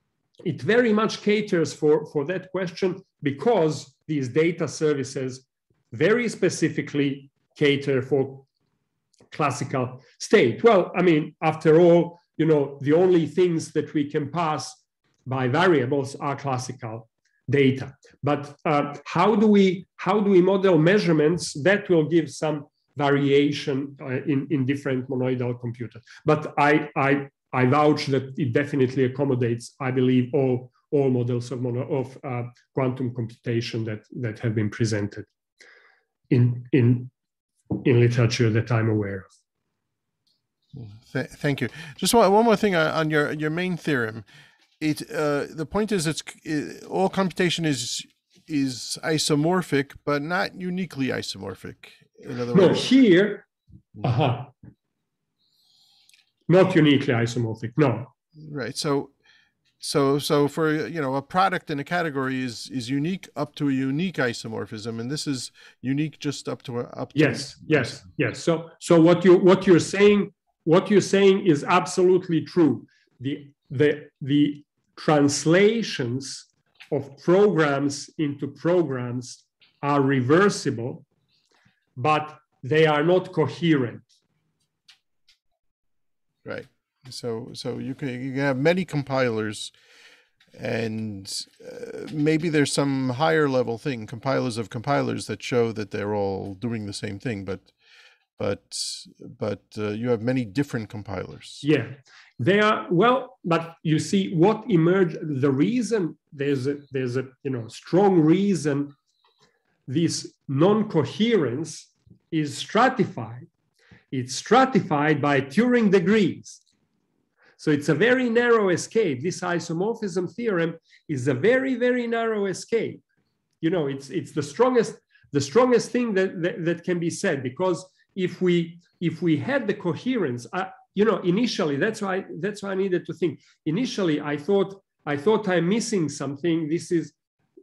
it very much caters for, for that question because these data services very specifically cater for classical state. Well, I mean, after all, you know, the only things that we can pass by variables are classical data. But uh, how do we how do we model measurements that will give some variation uh, in in different monoidal computers? But I I I vouch that it definitely accommodates, I believe, all all models of mono, of uh, quantum computation that that have been presented in in in literature that I'm aware of. Th thank you. Just one, one more thing on your your main theorem. It uh, the point is it's it, all computation is is isomorphic, but not uniquely isomorphic. In other no, words, here, uh -huh. not uniquely isomorphic. No. Right. So so so for you know a product in a category is is unique up to a unique isomorphism and this is unique just up to a, up to yes yes yes. So so what you what you're saying what you're saying is absolutely true. The the the translations of programs into programs are reversible but they are not coherent. Right so so you can you can have many compilers, and uh, maybe there's some higher level thing compilers of compilers that show that they're all doing the same thing, but but but uh, you have many different compilers. Yeah, they are well, but you see what emerged. The reason there's a there's a you know strong reason this non-coherence is stratified. It's stratified by Turing degrees. So it's a very narrow escape. This isomorphism theorem is a very, very narrow escape. You know, it's it's the strongest, the strongest thing that, that, that can be said because if we if we had the coherence, uh, you know, initially that's why that's why I needed to think. Initially, I thought I thought I'm missing something. This is